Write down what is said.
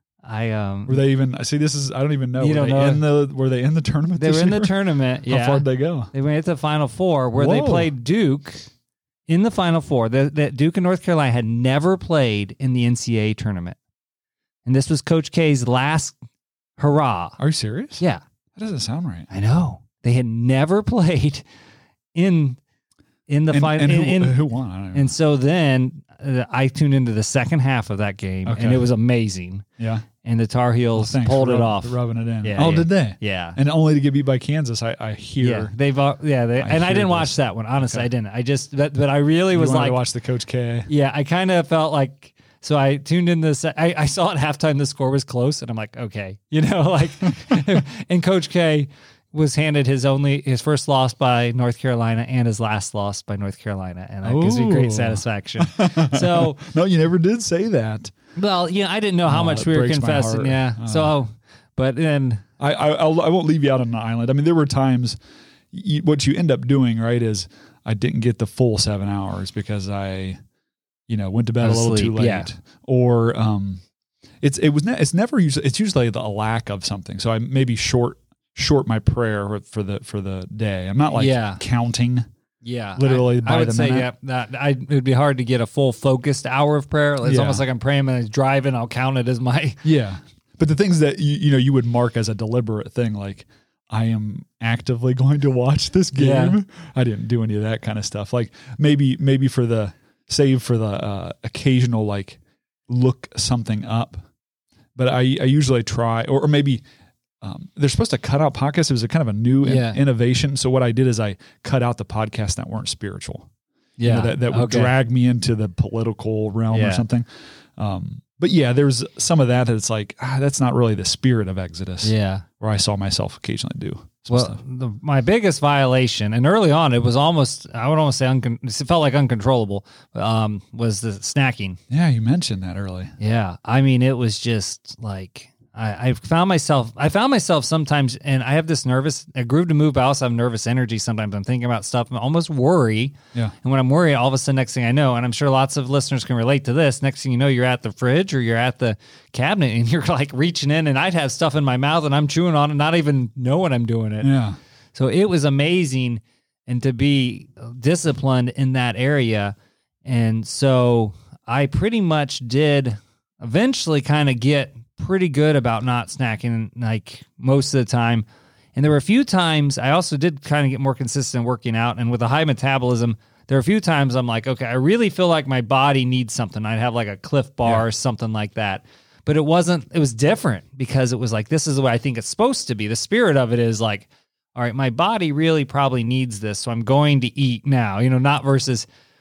I um Were they even? I see. This is. I don't even know. You were don't they know. in the? Were they in the tournament? they this were in the year? tournament. Yeah, How far would they go? They went to the Final Four where they Whoa. played Duke in the Final Four. That that Duke and North Carolina had never played in the NCAA tournament, and this was Coach K's last hurrah. Are you serious? Yeah, That doesn't sound right. I know they had never played in in the and, final. and in, who, uh, in- who won? I don't even- and so then uh, I tuned into the second half of that game, and Okay. it was amazing. yeah. And the Tar Heels Thanks pulled for it rubbing- off. Rubbing it in. Yeah, oh, yeah. did they? Yeah. And only to get beat by Kansas, I, I Yeah, hear. they've all, yeah, they, I and hear I didn't this. watch that one. Honestly, Okay. I didn't. I just, but, but I really You was wanted like, to watch the Coach K. Yeah, I kind of felt like So I tuned in this. I, I saw at halftime the score was close, and I'm like, okay, you know, like, and Coach K was handed his only his first loss by North Carolina and his last loss by North Carolina, and that gives me Ooh. great satisfaction. so, No, you never did say that. well, yeah, I didn't know how Oh, much it we were breaks my confessing. heart. Uh-huh. Yeah. so, but then I, I I'll, I won't leave you out on an island. I mean, there were times. You, what you end up doing, right, is I didn't get the full seven hours because I, you know, went to bed a was little too asleep, late, yeah. or um, it's it was ne- it's never usually it's usually the lack of something. So I maybe short short my prayer for the for the day. I'm not like Yeah. counting. Yeah, Literally I, by I would the say, minute. yeah, that I it'd be hard to get a full focused hour of prayer. It's Yeah. almost like I'm praying and I'm driving. I'll count it as my Yeah. But the things that you, you know you would mark as a deliberate thing, like I am actively going to watch this game. Yeah. I didn't do any of that kind of stuff. Like maybe maybe for the save for the uh, occasional like look something up, but I I usually try or, or maybe. Um, they're supposed to cut out podcasts. It was a kind of a new in- Yeah. innovation. So what I did is I cut out the podcasts that weren't spiritual you yeah know, that, that would Okay. drag me into the political realm Yeah. or something. Um, but yeah, there's some of that that's like, ah, that's not really the spirit of Exodus Yeah. where I saw myself occasionally do. some Well, stuff. the, my biggest violation, and early on, it was almost I would almost say uncon- it felt like uncontrollable. Um, was the snacking? yeah, you mentioned that early. Yeah, I mean, it was just like I, I found myself. I found myself sometimes, and I have this nervous. I groove to move, but I also have nervous energy. Sometimes I'm thinking about stuff. and almost worry. Yeah. And when I'm worried, all of a sudden, next thing I know, and I'm sure lots of listeners can relate to this. Next thing you know, you're at the fridge or you're at the cabinet, and you're like reaching in, and I'd have stuff in my mouth, and I'm chewing on, it, not even knowing I'm doing it. Yeah. So it was amazing and to be disciplined in that area. And so I pretty much did eventually kind of get pretty good about not snacking like most of the time. And there were a few times I also did kind of get more consistent working out. And with a high metabolism, there are a few times I'm like, okay, I really feel like my body needs something. I'd have like a cliff bar or something like that. But it wasn't, it was different because it was like, this is the way I think it's supposed to be. The spirit of it is like, all right, my body really probably needs this. So I'm going to eat now, you know, not versus